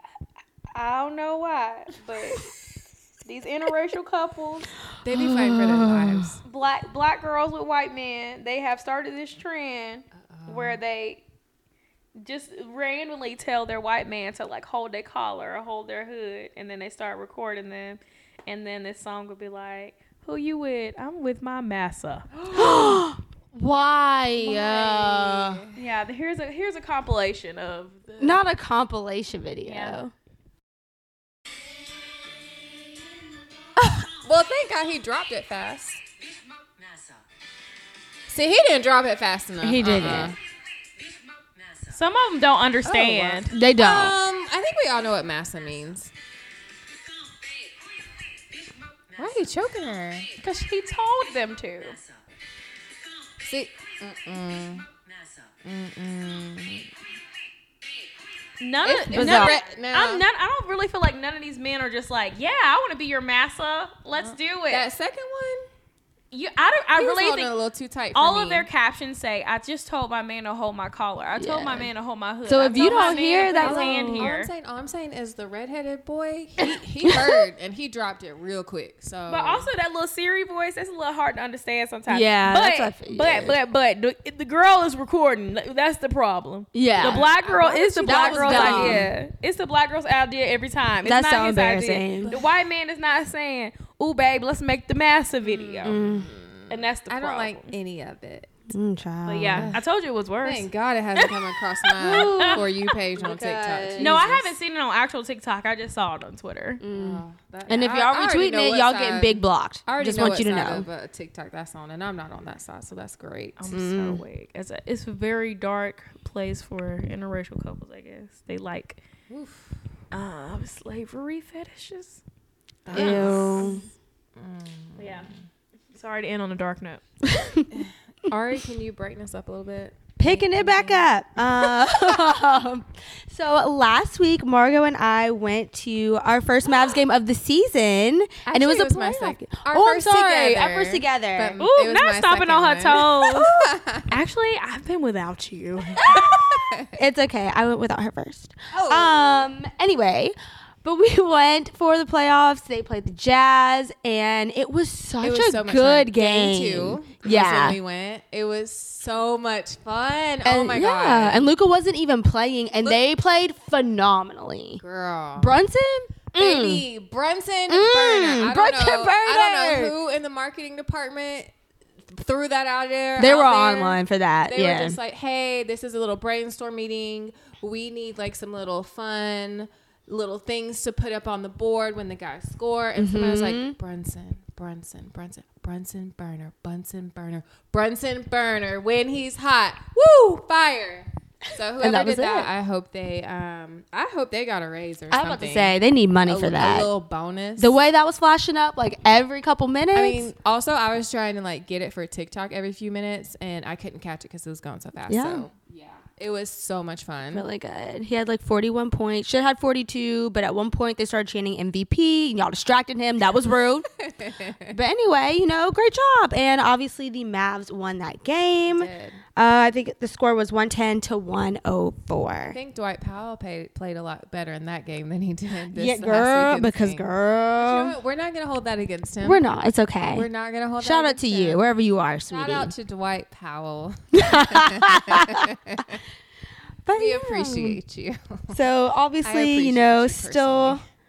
I don't know why, but these interracial couples, They be fighting for their lives. black black girls with white men, they have started this trend where they just randomly tell their white man to like hold their collar or hold their hood, and then they start recording them, and then this song would be like, "Who you with? I'm with my massa." Why? Uh, Yeah, the- here's a here's a compilation of the not a compilation video. Yeah. Well, thank God he dropped it fast. See, he didn't drop it fast enough. Uh-uh. He didn't. Some of them Oh, don't understand. They don't. Um, I think we all know what massa means. Why are you choking her? Because he told them to. See, mm-mm. None It's of bizarre. none of- Now- I'm not. I don't really feel like none of these men are just like, yeah, I want to be your massa. Let's do it. Uh, that second one, you, I don't. I he was really holding it a think little too tight. For all me. of their captions say, "I just told my man to hold my collar. I told my Yeah. man to hold my hood." So I if you told my man don't to hear put that his hand song- All I'm here. saying, all I'm saying is the redheaded boy, he, he heard and he dropped it real quick. So, But also that little Siri voice, that's a little hard to understand sometimes. Yeah, but that's what I figured. but but but the, the girl is recording. That's the problem. Yeah. the black girl why is did you- the black That girl's was dumb. idea. It's the black girl's idea every time. It's That's not so his embarrassing. Idea. The white man is not saying, "Ooh, babe, let's make the massive video," Mm-hmm. and that's the I don't problem. like any of it. Mm, child. But yeah, I told you it was worse. Thank God it hasn't come across Oh my for you page on TikTok. No, I haven't seen it on actual TikTok. I just saw it on Twitter. Oh, that- Mm. And if I- y'all I already retweeting know it, what y'all side- getting big blocked. I already Just know want what you to side know. Of, uh, TikTok that's on, and I'm not on that side, so that's great. I'm Mm. so weak. It's a, it's a very dark place for interracial couples, I guess. They like Oof. uh, slavery fetishes. Ew. Yeah. Mm. Sorry to end on a dark note. Ari, can you brighten us up a little bit? Picking it back up. Um, so last week, Margot and I went to our first Mavs game of the season, and Actually, it was a it was my playoff second- game. our oh, I'm first sorry, together, our first together. but- Mm, It Ooh, was not my stopping on her second toes. Actually, I've been without you. it's okay. I went without her first. Um. Anyway, but we went for the playoffs. They played the Jazz, and it was such it was a so much fun. good Game game. two. was Yeah. when we went. It was so much fun. oh And- my yeah, god, and Luca wasn't even playing, and they played phenomenally. girl, Brunson, Mm. baby Brunson Burner. I don't Brunson know. I Burner. don't know who in the marketing department threw that out there. they out were there. online for that. They yeah, were just like, "Hey, this is a little brainstorm meeting. We need like some little fun." Little things to put up on the board when the guys score, and somebody was Mm-hmm. like Brunson, Brunson, Brunson, Brunson burner, Brunson burner, Brunson burner. When he's hot, woo, fire! So whoever that was did that, it. I hope they, um, I hope they got a raise or I'm something. about to say they need money a, for a that. little bonus. the way that was flashing up, like every couple minutes. I mean, also I was trying to like get it for TikTok every few minutes, and I couldn't catch it because it was going so fast. Yeah. So yeah, it was so much fun. really good. He had like 41 points. Should have had 42, but at one point they started chanting MVP and y'all distracted him. That was rude. but anyway, you know, great job. And obviously the Mavs won that game. Uh, Did. I think the score was 110 to 104. I think Dwight Powell played, played a lot better in that game than he did this Yeah, last girl, weekend's because game. You know girl, what? we're not gonna hold that against him. we're not. It's okay. We're not gonna hold. Shout that out to against you, him. wherever you are, Shout sweetie. out to Dwight Powell. But We yeah. appreciate you. So obviously, you know, appreciate you still personally.